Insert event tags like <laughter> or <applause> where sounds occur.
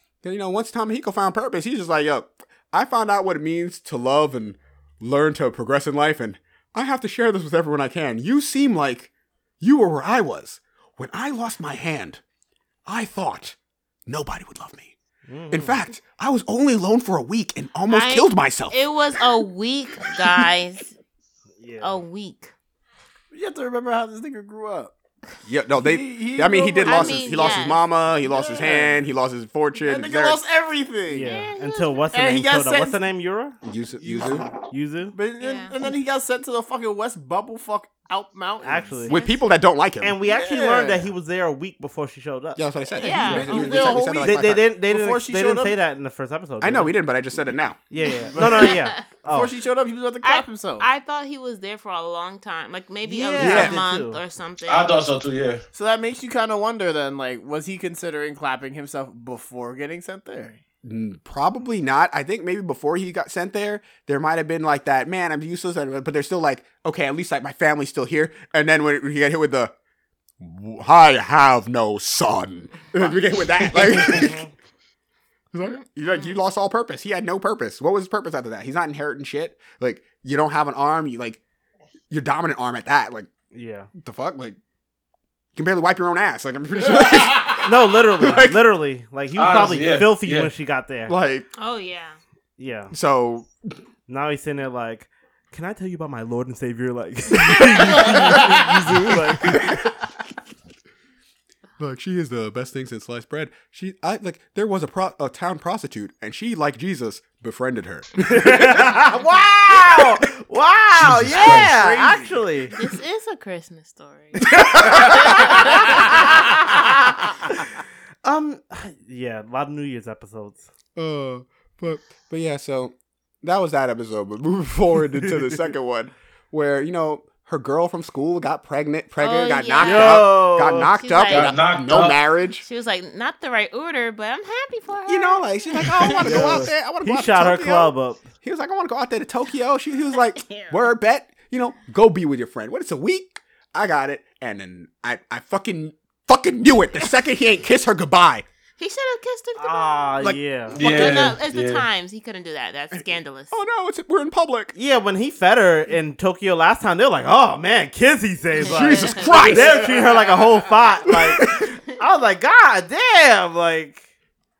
You know once Tamahiko found purpose, he's just like, yo, I found out what it means to love and learn to progress in life, and I have to share this with everyone I can. You seem like you were where I was when I lost my hand. I thought nobody would love me. In fact, I was only alone for a week and almost I- killed myself. It was a week, guys. <laughs> Yeah. A week. You have to remember how this nigga grew up. Yeah, no, they. He- he I mean, he did up- I lost his. mean, He lost his mama. He lost his hand. He lost his fortune. That nigga lost everything. Yeah. Yeah, Until what's the And name he got showed up. What's the name? Yura? Yuzu, Yuzu. Yuzu? But then, Yeah. and then he got sent to the fucking West Bubble fuck out mountains. Actually. with people that don't like him. And we actually Yeah. learned that he was there a week before she showed up. yeah, that's what I said. Yeah. He like They, they didn't. They Before didn't. They didn't up? say that in the first episode. I know we didn't, but I just said it now. Yeah, yeah. <laughs> No, no, yeah. Before Oh, she showed up, he was about to I, clap himself. I thought he was there for a long time, like maybe Yeah, at I least did a month too. or something. I thought so too. Yeah. so that makes you kind of wonder then, like, was he considering clapping himself before getting sent there? Probably not. I think maybe before he got sent there, there might have been like that. Man, I'm useless, but they're still like, okay, at least like my family's still here. And then when he got hit with the, I have no son. <laughs> we get with that. Like, <laughs> like, you like, you lost all purpose. He had no purpose. What was his purpose after that? He's not inheriting shit. Like, you don't have an arm. You like, your dominant arm at that. Like, yeah. the fuck? Like, you can barely wipe your own ass. Like, I'm pretty sure. <laughs> No, literally, <laughs> Like- literally. Like he was Honestly, probably yeah, filthy yeah. when she got there. like, oh yeah. Yeah. so Now he's sitting there like, "Can I tell you about my Lord and Savior?" Like, <laughs> <laughs> like Like she is the best thing since sliced bread. She, I like. There was a pro, a town prostitute, and she, like Jesus, befriended her. <laughs> <laughs> wow, wow, Jesus yeah, Christ. actually. This is a Christmas story. <laughs> Um, yeah, a lot of New Year's episodes. uh, but but yeah, so that was that episode. But moving forward into the second one, where you know her girl from school got pregnant, pregnant, Oh, got yeah. knocked up, got knocked She's up, like- Got knocked no up. marriage. she was like, not the right order, but I'm happy for her. You know, like she's like, oh, I want to go out there. I want to go He out shot to her club up. He was like, I want to go out there to Tokyo. She, he was like, <laughs> Yeah. word bet, you know, go be with your friend. What? It's a week. I got it. And then I, I fucking, fucking knew it. The second he ain't kiss her goodbye. He should have kissed her. goodbye. Ah, Like- yeah. Yeah. no, no, it's the yeah. times he couldn't do that. That's scandalous. Oh no, it's we're in public. Yeah, when he fed her in Tokyo last time, they were like, "Oh man, kiss!" He says, like, Jesus <laughs> Christ. They were treating her like a whole thought. Like, <laughs> I was like, "God damn!" Like,